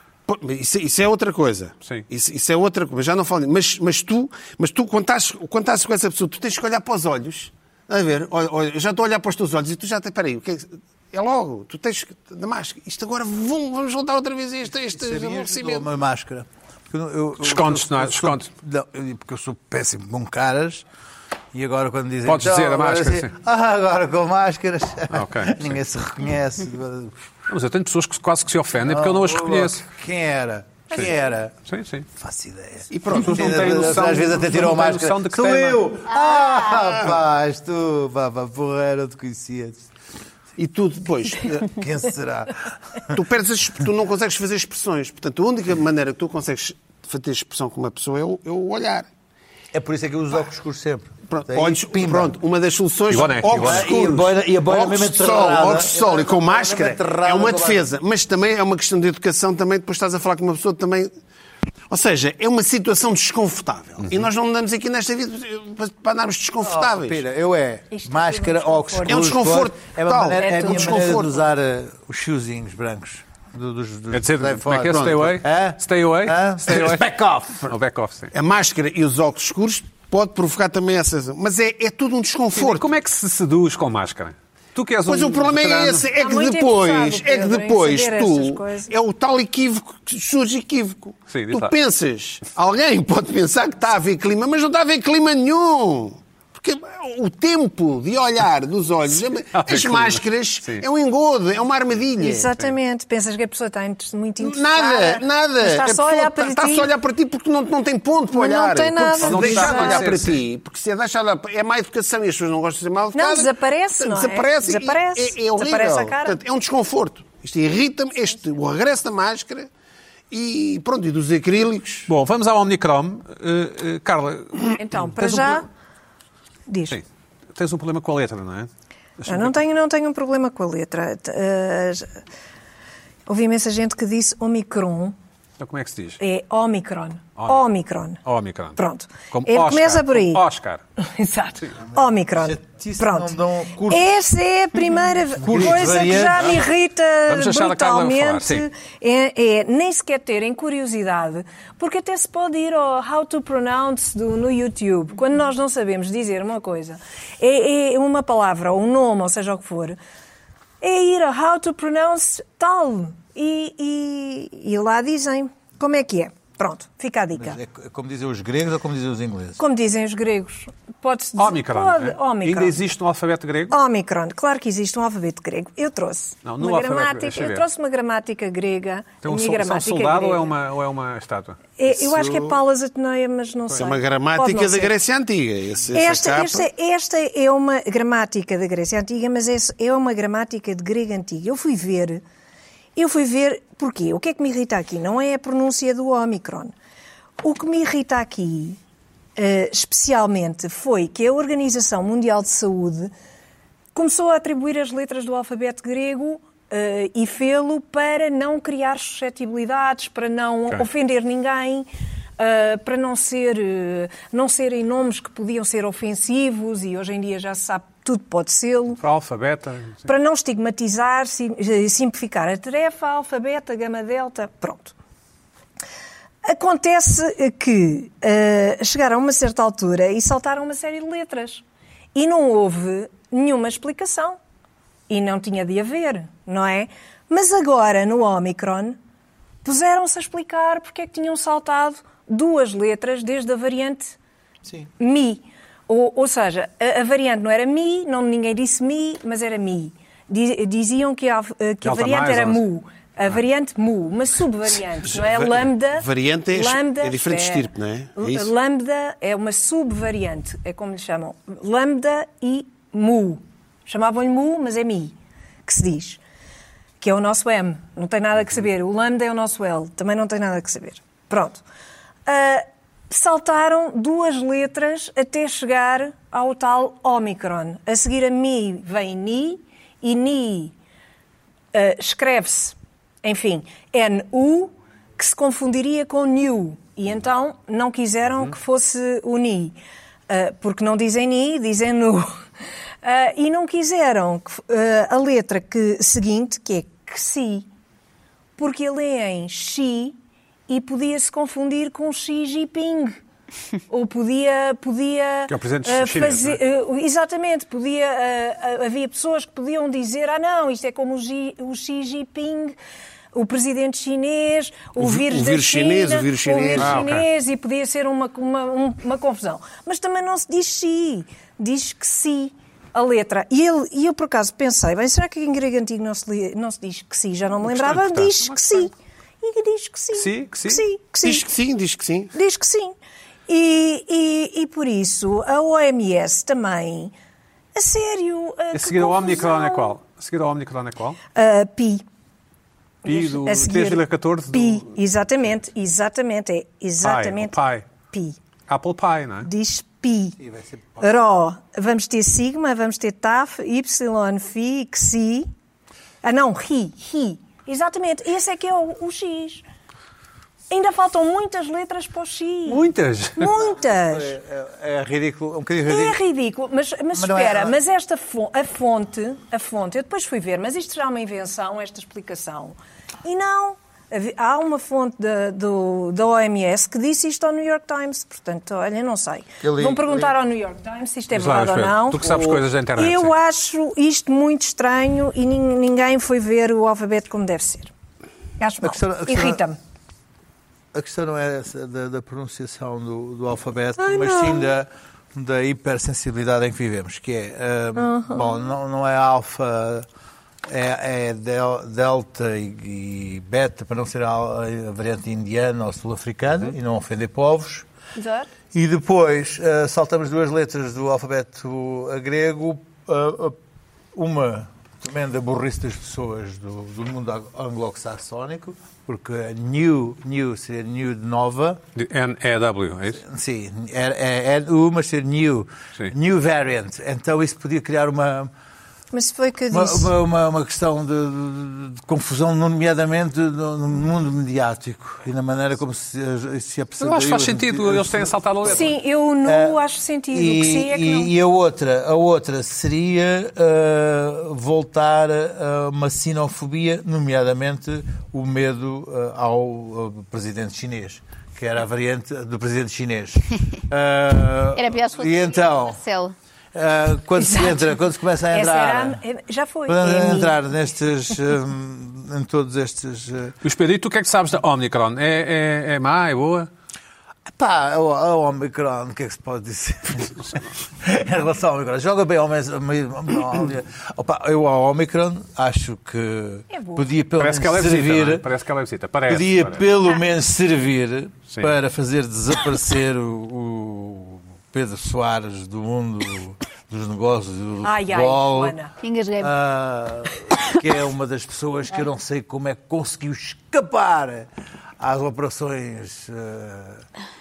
Pô, mas Isso, isso é outra coisa. Sim. Isso, isso é outra coisa. Já não falo. nisso. Mas, mas tu, mas tu quando, estás, quando estás com essa pessoa, tu tens que olhar para os olhos. A ver, olha, olha, eu já estou a olhar para os teus olhos e tu já. te- Espera aí, o que é, que- é logo, tu tens que. Da máscara. Isto agora vou- vamos voltar outra vez a este, a este Sabias, dou aborrecimento. uma máscara. Porque eu não- eu- eu- Descontes, eu- um não é? eu sou- Desconto. Não, eu- porque eu sou péssimo com caras. E agora quando dizem... Podes dizer a agora máscara, assim, sim. ah, agora com máscaras. Ah, ok, Ninguém se reconhece. Não, mas eu tenho pessoas que quase que se ofendem porque eu não as Oh, reconheço. Quem era? Quem era? Sim, sim. Faço ideia. E pronto, As pessoas não têm Às noção- vezes até as pessoas tirou a não é?" têm máscara. noção de que Sou tema. eu! Ah, rapaz, tu, pá, porra, não te conhecias. E tu depois. eh, Quem será? tu, perdes as- tu não consegues fazer expressões. Portanto, a única maneira que tu consegues fazer expressão com uma pessoa é o, é o olhar. É por isso é que eu uso óculos escuros sempre. É Pronto, Daí, olhos, pimba. pronto, uma das soluções, E boné, e óculos boné. E a escuros, boina- e a boina é óculos mesmo de sol, enterrada. óculos de sol e com A boina máscara, mesmo enterrada é uma do lado. defesa, mas também é uma questão de educação, também depois estás a falar com uma pessoa que também... Ou seja, é uma situação desconfortável. E nós não andamos aqui nesta vida para- para andarmos desconfortáveis. Pera, eu é Isto máscara, tudo é um óculos desconforto. escuros. É um desconforto É, uma total. maneira, é, É a tudo minha maneira de desconforto. usar eh, os fiozinhos brancos. do- Dos, dos, É dizer, dos como é que é? iPhones. Stay away? Hã? Stay away? Hã? Stay away? Back off! Ou back off, sim. A máscara e os óculos escuros pode provocar também essa... Mas é, é tudo um desconforto. Como é que se seduz com máscara? Tu que és Pois um o problema é veterano. esse, é Há que Tá muito depois, interessado, é que Pedro, em depois saber estas tu coisas. é o tal equívoco que surge equívoco. Sim, diz tu lá. pensas, alguém pode pensar que está a haver clima, mas não está a haver clima nenhum. Porque o tempo de olhar dos olhos, é- a haver as clima. máscaras, Sim. é um engodo, é uma armadilha. Exatamente. Pensas que a pessoa está inter- muito interessada. Nada, nada. mas Está A só a pessoa olhar para está, ti. Está só a olhar para ti porque não, não tem ponto para Mas não olhar. tem Quando nada. se Não deixar de tem olhar nada. para ti, porque se a deixar de olhar para- é má educação e as pessoas não gostam de ser mal educadas. Não, desaparece, não é? Desaparece. e- Desaparece. É, é horrível. Desaparece a cara. Portanto, é um desconforto. Isto irrita-me, este, o regresso da máscara e pronto, e dos acrílicos. Bom, vamos ao Omnicrom. Eh, eh, Carla, Então, para Tens um já. pro- Diz. sim, tens um problema com a letra, não é? Eu não tenho, não tenho um problema com a letra. T- eh, j- Houve imensa gente que disse Omicron. Então como é que se diz? É Omicron. Ómicron. Omicron. Omicron. Pronto. Como Ele Oscar, começa por aí. como Oscar. Exato. Omicron. Chatice, Pronto. não dão um curso. Essa é a primeira Curso é? de coisa que já variantes. me irrita Vamos deixar a Carla falar, sim. brutalmente. É, é nem sequer terem curiosidade, porque até se pode ir ao How to Pronounce do, no YouTube. Quando nós não sabemos dizer uma coisa, é, é uma palavra, ou um nome, ou seja o que for, é ir a How to Pronounce tal. E, e- e lá dizem como é que é. Pronto, fica a dica. É co- como dizem os gregos ou como dizem os ingleses? Como dizem os gregos, pode-se dizer. Omicron. Pode, é? Omicron. Ainda existe um alfabeto grego? Omicron. Claro que existe um alfabeto grego. Eu trouxe. Não, no uma alfabeto, gramática, deixa eu ver. trouxe uma gramática grega. Tem a um, minha sol- é um gramática soldado grega. ou é, uma, ou é uma estátua? É, Eu acho que é Palas Ateneia, mas não sei. É uma Pode gramática não da ser. Grécia Antiga. Esse- essa Esta, capa. esta, esta é uma gramática da Grécia Antiga, mas é, é uma gramática de grego antigo. Eu fui ver, eu fui ver porquê. O que é que me irrita aqui? Não é a pronúncia do Omicron. O que me irrita aqui, eh, especialmente, foi que a Organização Mundial de Saúde começou a atribuir as letras do alfabeto grego eh, e fê-lo para não criar suscetibilidades, para não Ok. ofender ninguém, eh, para não ser eh, não serem nomes que podiam ser ofensivos e hoje em dia já se sabe que tudo pode ser. Para alfabeta? Para não estigmatizar, sim- eh, simplificar a tarefa, alfabeta, gama delta, pronto. Acontece eh, que eh, chegaram a uma certa altura e saltaram uma série de letras. E não houve nenhuma explicação. E não tinha de haver, não é? Mas agora, no Omicron, puseram-se a explicar porque é que tinham saltado duas letras desde a variante Mi. Ou, ou seja, a, a variante não era Mi, não, ninguém disse Mi, mas era Mi. Di- Diziam que a, eh, que a Delta variante mais, era ou Ah. não sei. Mu. A variante mu, uma subvariante, não é? va- Lambda. variante é- lambda, é diferente de espera. estirpe, não é? É isso? Lambda é uma subvariante, é como lhe chamam. Lambda e mu. Chamavam-lhe mu, mas é mi, que se diz. Que é o nosso M, não tem nada que saber. O lambda é o nosso L, também não tem nada que saber. Pronto. Ah, saltaram duas letras até chegar ao tal Omicron. A seguir a Mi vem Ni e Ni eh, escreve-se, enfim, NU, que se confundiria com New. E então não quiseram Uhum. que fosse o Ni, eh, porque não dizem Ni, dizem Nu. Eh, e não quiseram que f- eh, a letra que, seguinte, que é Xi, porque ele é em Xi e podia-se confundir com Xi Jinping. Ou podia. podia Que é o presidente eh, chinês, fazer- eh, Exatamente, podia, eh, eh, havia pessoas que podiam dizer: ah, não, isto é como o Xi, o Xi Jinping. O presidente chinês, o, O vi- vírus o da vírus China, chinês, o vírus o chinês. vírus Ah, ok. chinês, e podia ser uma, uma, um- uma confusão. Mas também não se diz Xi, diz que si, a letra. E, ele, e eu, por acaso, pensei, bem, será que em grego antigo não se, li- não se diz que si? Já não me questão lembrava, importante. diz que si. E diz que sim. Si, que si? que sim. Diz que sim, diz que sim. Diz que sim. E, e, e por isso a OMS também. A sério. A seguir ao Omnicron é qual? A seguir ao Omnicron é qual? A Pi. Pi do A seguir, 3,14 Pi, do exatamente, exatamente, é exatamente. pai. Pi. Apple Pie, não é? Diz Pi. Ró. Vamos ter sigma, vamos ter taf, y, fi, xi. Ah, não, ri, ri. Exatamente, esse é que é o, o x. Ainda faltam muitas letras para o x. Muitas! Muitas. É, é ridículo, um bocadinho É ridículo. ridículo, mas, mas Mas não é- espera, mas esta fo- a fonte, a fonte, eu depois fui ver, mas isto já é uma invenção, esta explicação. E não, havi- há uma fonte da, do, da OMS que disse isto ao New York Times, portanto, olha, não sei. Eu li- Vão perguntar li. ao New York Times se isto é Mas lá, verdade ou espera, não. tu que sabes coisas da internet, Eu sim. acho isto muito estranho e nin- ninguém foi ver o alfabeto como deve ser. Acho mal. questão- a questão- Irrita-me. A questão não é essa da, da pronunciação do, do alfabeto, Ai, mas não. sim da, da hipersensibilidade em que vivemos, que é, ah, bom, não, não é alfa, é, é del- delta e, e beta, para não ser al- a variante indiana ou sul-africana, e não ofender povos. Exato. E depois ah, saltamos duas letras do alfabeto ah, grego, ah, ah, uma tremenda burrice das pessoas do, do mundo ang- anglo-saxónico, porque new, new seria new de nova, De N-E-W, é isso? sim, era- é, é new, mas seria new, Sim. new variant. Então isso podia criar uma, Mas foi o que eu uma, disse. uma- uma- uma questão de, de- de confusão, nomeadamente no, no mundo mediático e na maneira como se, se Eu acho que faz sentido, eles têm assaltado a letra. Sim, eu não acho sentido. o que sim é que Ah, e- não. e a outra, a outra seria ah, voltar a uma sinofobia, nomeadamente o medo ah, ao ah, presidente chinês, que era a variante do presidente chinês. Ah, Era pior se fosse assim, E então, Marcelo. ah, quando se Exato. entra, quando se começa a Essa entrar, era a- já foi. quando É a minha. entrar nestes, ah, em todos estes ah, O Expedito, o que é que sabes da Omnicron? É, é, é má, é boa? Pá, a, a Omicron, o que é que se pode dizer? em relação ao Omicron, joga bem ao mesmo. Opa, eu ao Omicron acho que É boa. podia pelo menos Parece que ela é visita. servir. não é? Parece que ela é visita. Parece. podia parece. pelo menos servir Sim. para fazer desaparecer o, o Pedro Soares do mundo dos negócios e do Ai, ai, futebol. Joana. Engasguei-me. Ah, que é uma das pessoas que eu não sei como é que conseguiu escapar às operações ah,